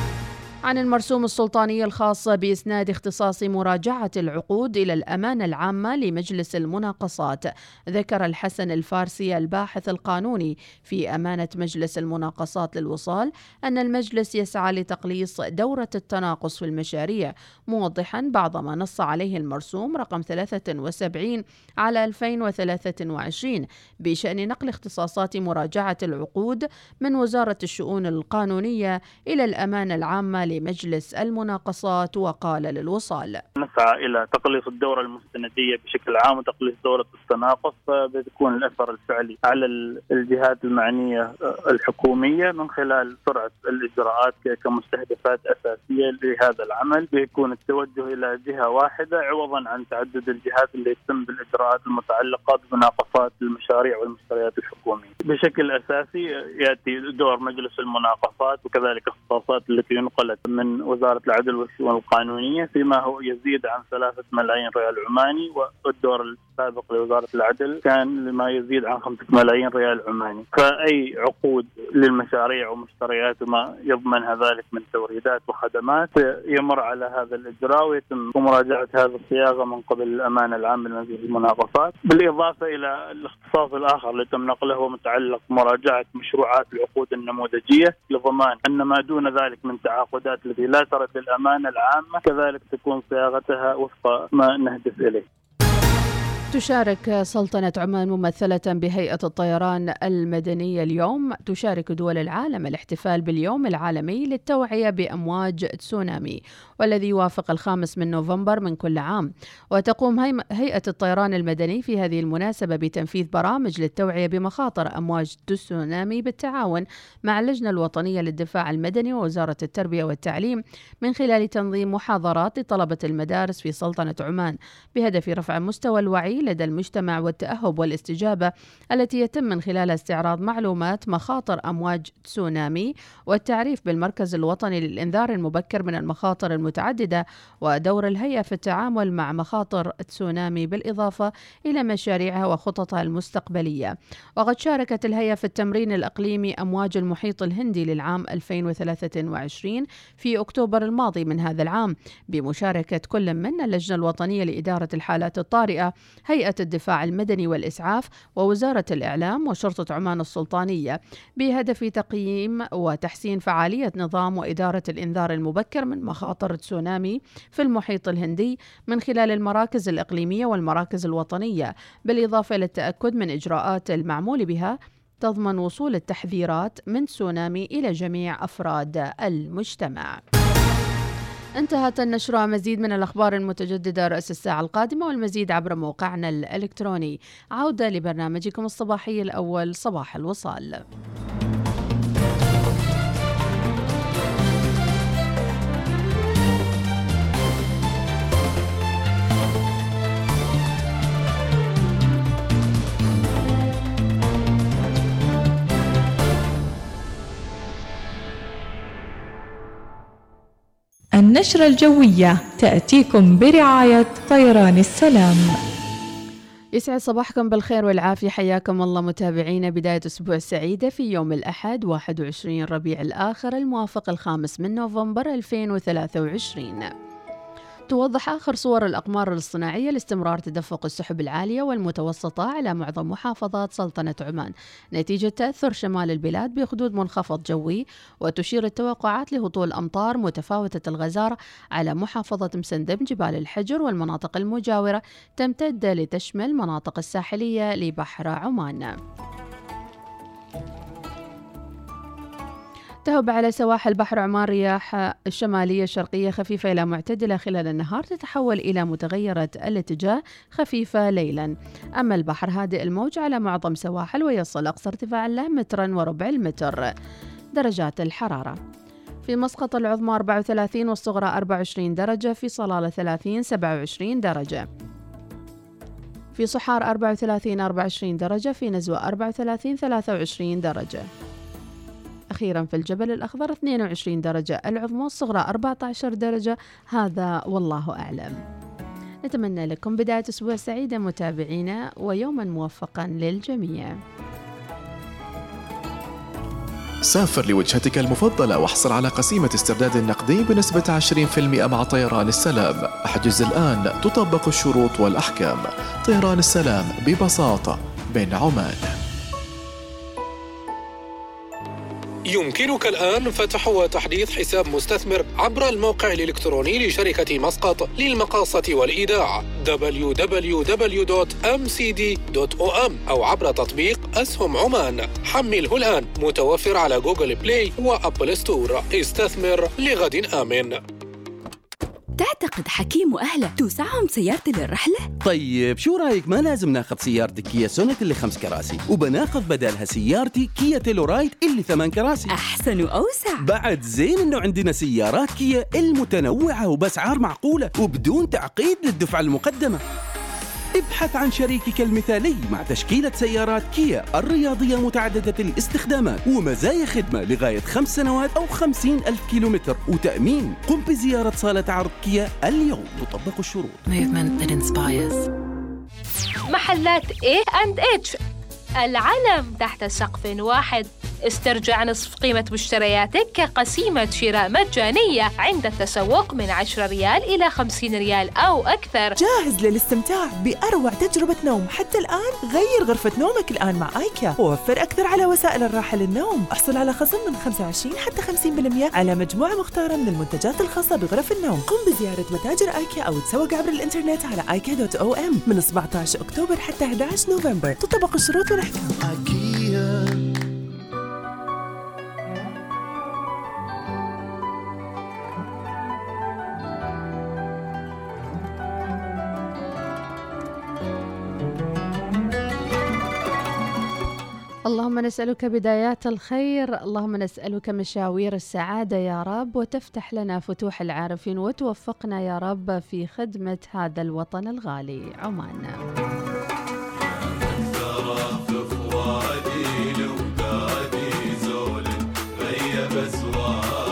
عن المرسوم السلطاني الخاص بإسناد اختصاص مراجعة العقود إلى الأمانة العامة لمجلس المناقصات. ذكر الحسن الفارسي الباحث القانوني في أمانة مجلس المناقصات للوصال أن المجلس يسعى لتقليص دورة التناقص في المشاريع موضحا بعض ما نص عليه المرسوم رقم 73 على 2023 بشأن نقل اختصاصات مراجعة العقود من وزارة الشؤون القانونية إلى الأمانة العامة لمجلس المناقصات وقال للوصال. نسعى إلى تقليص الدورة المستندية بشكل عام وتقليص دورة التناقص فبتكون الأثر الفعلي على الجهات المعنية الحكومية من خلال سرعة الإجراءات كمستهدفات أساسية لهذا العمل. بيكون التوجه إلى جهة واحدة عوضا عن تعدد الجهات اللي يتم بالإجراءات المتعلقة بمناقصات المشاريع والمشتريات الحكومية. بشكل أساسي يأتي دور مجلس المناقصات وكذلك اختصاصات التي من وزارة العدل والشؤون القانونية فيما هو يزيد عن ثلاثة ملايين ريال عماني والدور السابق لوزارة العدل كان لما يزيد عن خمسة ملايين ريال عماني. فأي عقود للمشاريع ومشتريات وما يضمنها ذلك من توريدات وخدمات يمر على هذا الإجراء ويتم مراجعة هذه الصياغة من قبل الأمانة العامة لمزيد المناقصات. بالإضافة إلى الاختصاص الآخر اللي تم نقله هو متعلق بمراجعة مشروعات العقود النموذجية لضمان أن ما دون ذلك من تعاقدات التي لا ترد الأمانة العامة كذلك تكون صياغتها وفق ما نهدف إليه. تشارك سلطنة عمان ممثلة بهيئة الطيران المدنية اليوم. تشارك دول العالم الاحتفال باليوم العالمي للتوعية بأمواج تسونامي والذي يوافق الخامس من نوفمبر من كل عام. وتقوم هيئة الطيران المدني في هذه المناسبة بتنفيذ برامج للتوعية بمخاطر أمواج تسونامي بالتعاون مع اللجنة الوطنية للدفاع المدني ووزارة التربية والتعليم من خلال تنظيم محاضرات لطلبة المدارس في سلطنة عمان. بهدف رفع مستوى الوعي لدى المجتمع والتأهب والاستجابة التي يتم من خلالها استعراض معلومات مخاطر أمواج تسونامي والتعريف بالمركز الوطني للإنذار المبكر من المخاطر المتعددة ودور الهيئة في التعامل مع مخاطر تسونامي بالإضافة إلى مشاريعها وخططها المستقبلية. وقد شاركت الهيئة في التمرين الإقليمي أمواج المحيط الهندي للعام 2023 في أكتوبر الماضي من هذا العام بمشاركة كل من اللجنة الوطنية لإدارة الحالات الطارئة هيئة الدفاع المدني والإسعاف ووزارة الإعلام وشرطة عمان السلطانية بهدف تقييم وتحسين فعالية نظام وإدارة الإنذار المبكر من مخاطر تسونامي في المحيط الهندي من خلال المراكز الإقليمية والمراكز الوطنية بالإضافة إلى التأكد من إجراءات المعمول بها تضمن وصول التحذيرات من تسونامي إلى جميع أفراد المجتمع. انتهت النشرة مزيد من الأخبار المتجددة رأس الساعة القادمة والمزيد عبر موقعنا الإلكتروني. عودة لبرنامجكم الصباحي الأول صباح الوصال. النشرة الجوية تأتيكم برعاية طيران السلام. يسعد صباحكم بالخير والعافية. حياكم الله متابعينا بداية أسبوع سعيدة في يوم الأحد 21 ربيع الآخر الموافق الخامس من نوفمبر 2023 توضح آخر صور الأقمار الاصطناعية لاستمرار تدفق السحب العالية والمتوسطة على معظم محافظات سلطنة عمان. نتيجة تأثر شمال البلاد بخدود منخفض جوي وتشير التوقعات لهطول أمطار متفاوتة الغزارة على محافظة مسندم جبال الحجر والمناطق المجاورة تمتد لتشمل مناطق الساحلية لبحر عمان. تهب على سواحل بحر عمان رياح الشمالية الشرقية خفيفة إلى معتدلة خلال النهار تتحول إلى متغيرة الاتجاه خفيفة ليلا. أما البحر هادئ الموج على معظم سواحل ويصل أقصى ارتفاع له مترا وربع المتر. درجات الحرارة. في مسقط العظمى 34 والصغرى 24 درجة في صلالة 30 27 درجة. في صحار 34 24 درجة في نزوة 34 23 درجة. أخيرا في الجبل الأخضر 22 درجة العظمى الصغرى 14 درجة. هذا والله أعلم. نتمنى لكم بداية أسبوع سعيدة متابعينا ويوما موفقا للجميع. سافر لوجهتك المفضلة واحصل على قسيمة استرداد نقدي بنسبة 20% مع طيران السلام. احجز الآن. تطبق الشروط والأحكام. طيران السلام ببساطة بين عمان. يمكنك الآن فتح وتحديث حساب مستثمر عبر الموقع الإلكتروني لشركة مسقط للمقاصة والإيداع www.mcd.om أو عبر تطبيق أسهم عمان. حمله الآن متوفر على جوجل بلاي وأبل ستور. استثمر لغد آمن. تعتقد حكيم وأهله توسعهم سيارتي للرحلة؟ طيب شو رأيك ما لازم ناخذ سيارتك كيا سونيت اللي خمس كراسي وبناخذ بدلها سيارتي كيا تيلورايد اللي ثمان كراسي. أحسن وأوسع. بعد زين إنه عندنا سيارات كيا المتنوعة وبأسعار معقولة وبدون تعقيد للدفعة المقدمة. ابحث عن شريكك المثالي مع تشكيلة سيارات كيا الرياضية متعددة الاستخدامات ومزايا خدمة لغاية خمس سنوات أو خمسين ألف كيلومتر وتأمين. قم بزيارة صالة عرض كيا اليوم. تطبق الشروط. Movement that inspires. محلات A&H العالم تحت سقف واحد. استرجع نصف قيمة مشترياتك كقسيمة شراء مجانية عند التسوق من 10 ريال إلى 50 ريال أو أكثر. جاهز للاستمتاع بأروع تجربة نوم. حتى الآن غير غرفة نومك الآن مع آيكيا. ووفر أكثر على وسائل الراحة للنوم. أحصل على خصم من 25 حتى 50% على مجموعة مختارة من المنتجات الخاصة بغرف النوم. قم بزيارة متاجر آيكيا أو تسوق عبر الإنترنت على ايكيا.om من 17 أكتوبر حتى 11 نوفمبر. تطبق الشروط والأحكام. اللهم نسألك بدايات الخير اللهم نسألك مشاوير السعادة يا رب وتفتح لنا فتوح العارفين وتوفقنا يا رب في خدمة هذا الوطن الغالي. عمان.